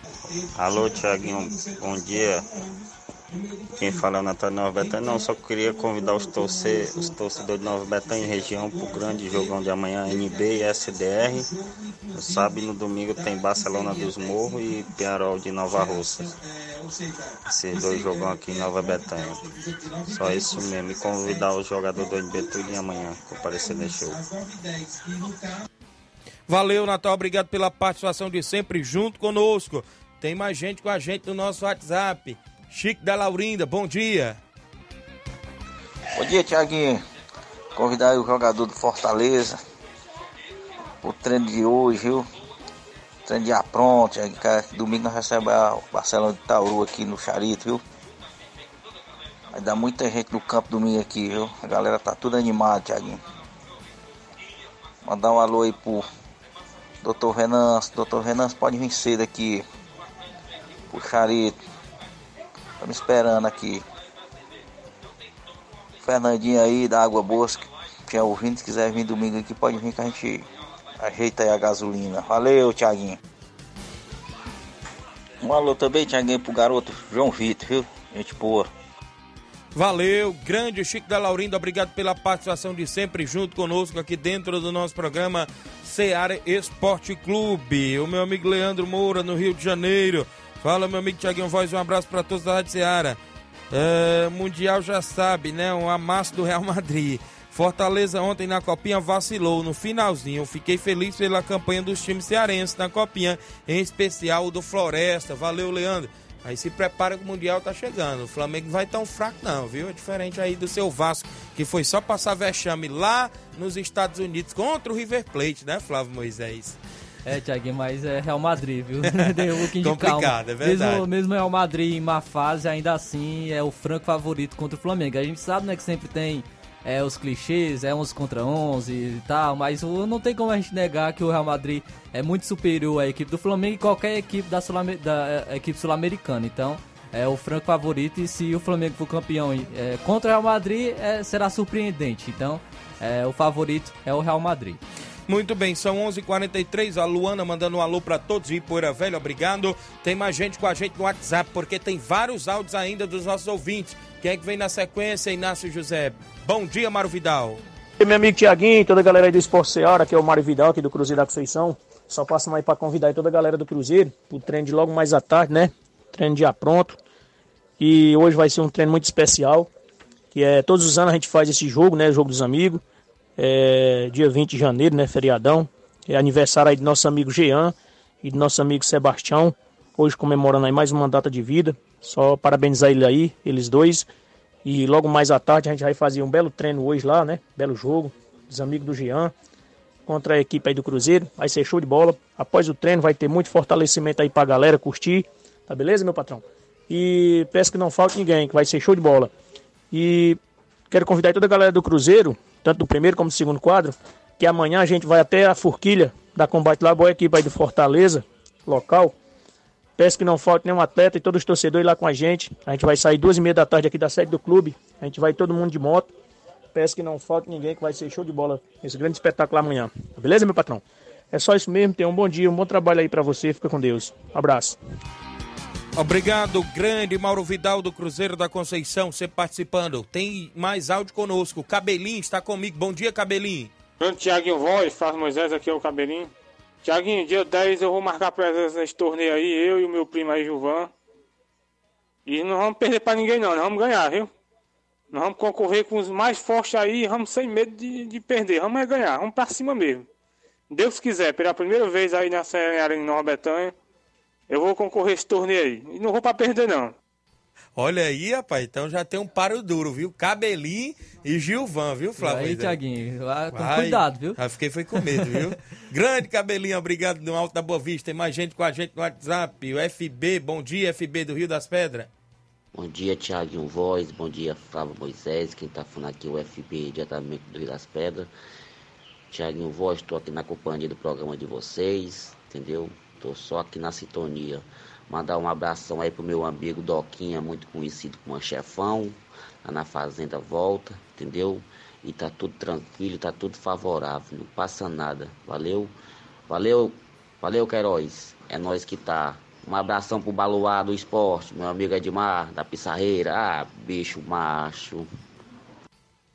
Alô, Tiaguinho, bom dia. Quem fala é o Natal Nova Betânia. Não, só queria convidar os, torcer, os torcedores de Nova Betânia e região para o grande jogão de amanhã, NB e SDR. No sábado e no domingo tem Barcelona dos Morros e Penharol de Nova Russa. Esses dois jogão aqui em Nova Betânia. Só isso mesmo. E convidar os jogadores do NB tudo em amanhã, comparecer nesse show. Valeu, Natal. Obrigado pela participação de sempre junto conosco. Tem mais gente com a gente no nosso WhatsApp. Chico da Laurinda, bom dia. Bom dia, Tiaguinho. Convidar o jogador do Fortaleza o treino de hoje, viu? Treino de pronto, Tiaguinho. Domingo nós recebemos o Barcelona de Tauru aqui no Charito, viu? Vai dar muita gente no campo domingo aqui, viu? A galera tá tudo animada, Tiaguinho. Mandar um alô aí pro Doutor Renan. Doutor Renan, pode vir cedo aqui Charito. Estamos esperando aqui. Fernandinho aí da Água Boa, que é ouvindo, se quiser vir domingo aqui, pode vir que a gente ajeita aí a gasolina. Valeu, Tiaguinho. Um alô também, Tiaguinho, pro garoto João Vitor, viu? Gente boa. Valeu, grande Chico da Laurindo, obrigado pela participação de sempre junto conosco aqui dentro do nosso programa Seara Esporte Clube. O meu amigo Leandro Moura, no Rio de Janeiro. Fala, meu amigo Tiaguinho Voz, um abraço para todos da Rádio Seara. É, mundial já sabe, né? Um amasso do Real Madrid. Fortaleza ontem na Copinha vacilou no finalzinho. Fiquei feliz pela campanha dos times cearenses na Copinha, em especial o do Floresta. Valeu, Leandro. Aí se prepara que o Mundial tá chegando. O Flamengo vai tão fraco não, viu? É diferente aí do seu Vasco, que foi só passar vexame lá nos Estados Unidos contra o River Plate, né, Flávio Moisés? É, Thiaguinho, mas é Real Madrid, viu? Deu um pouquinho de Complicado, calma. é verdade. Mesmo, mesmo Real Madrid em má fase, ainda assim é o franco favorito contra o Flamengo. A gente sabe, né, que sempre tem é, os clichês, é 11 contra 11 e tal, mas não tem como a gente negar que o Real Madrid é muito superior à equipe do Flamengo e qualquer equipe da, Sul da é, equipe sul-americana. Então, é o franco favorito e se o Flamengo for campeão é, contra o Real Madrid, é, será surpreendente. Então, é, o favorito é o Real Madrid. Muito bem, são 11:43 h 43 A Luana mandando um alô para todos de Poeira Velho, obrigado. Tem mais gente com a gente no WhatsApp, porque tem vários áudios ainda dos nossos ouvintes. Quem é que vem na sequência? Inácio José. Bom dia, Mário Vidal. E meu amigo Tiaguinho, toda a galera aí do Esporte Seara, aqui é o Mário Vidal, aqui do Cruzeiro da Conceição. Só passo mais para convidar toda a galera do Cruzeiro pro treino de logo mais à tarde, né? Treino dia pronto. E hoje vai ser um treino muito especial, que é todos os anos a gente faz esse jogo, né? O jogo dos amigos é, dia 20 de janeiro, né, feriadão. É aniversário aí de nosso amigo Jean e de nosso amigo Sebastião. Hoje comemorando aí mais uma data de vida. Só parabenizar ele aí, eles dois. E logo mais à tarde a gente vai fazer um belo treino hoje lá, né? Belo jogo, dos amigos do Jean. Contra a equipe aí do Cruzeiro. Vai ser show de bola. Após o treino vai ter muito fortalecimento aí pra galera curtir. Tá beleza, meu patrão? E peço que não falte ninguém, que vai ser show de bola. E quero convidar toda a galera do Cruzeiro tanto do primeiro como do segundo quadro, que amanhã a gente vai até a Forquilha da Combate lá, boa equipe aí do Fortaleza, local. Peço que não falte nenhum atleta e todos os torcedores lá com a gente. A gente vai sair duas e meia da tarde aqui da sede do clube. A gente vai todo mundo de moto. Peço que não falte ninguém que vai ser show de bola esse grande espetáculo amanhã. Beleza, meu patrão? É só isso mesmo. Tenha um bom dia, um bom trabalho aí para você. Fica com Deus. Um abraço. Obrigado, grande Mauro Vidal do Cruzeiro da Conceição, você participando. Tem mais áudio conosco. Cabelinho está comigo. Bom dia, Cabelinho. Grande Tiaguinho Voz, faz Moisés, aqui é o Cabelinho. Tiaguinho, dia 10 eu vou marcar presença nesse torneio aí, eu e o meu primo aí, Juvan. E não vamos perder pra ninguém não, nós vamos ganhar, viu? Nós vamos concorrer com os mais fortes aí, vamos sem medo de, de perder, vamos ganhar, vamos pra cima mesmo. Deus quiser, pela primeira vez aí área em Nova Betânia, eu vou concorrer esse torneio aí. E não vou para perder, não. Olha aí, rapaz, então já tem um paro duro, viu? Cabelinho e Gilvan, viu, Flávio? Aí, Tiaguinho, lá, com cuidado, viu? Já fiquei foi com medo, viu? Grande Cabelinho, obrigado no Alto da Boa Vista. Tem mais gente com a gente no WhatsApp. O FB, bom dia, FB do Rio das Pedras. Bom dia, Tiaguinho Voz. Bom dia, Flávio Moisés. Quem tá falando aqui é o FB diretamente do Rio das Pedras. Tiaguinho Voz, estou aqui na companhia do programa de vocês, entendeu? Tô só aqui na sintonia. Mandar um abração aí pro meu amigo Doquinha, muito conhecido como chefão, lá na Fazenda Volta, entendeu? E tá tudo tranquilo, tá tudo favorável, não passa nada. Valeu? Valeu, valeu, Queiroz. É nós que tá. Um abração pro Baluar do Esporte, meu amigo Edmar, da Pissarreira. Ah, bicho macho.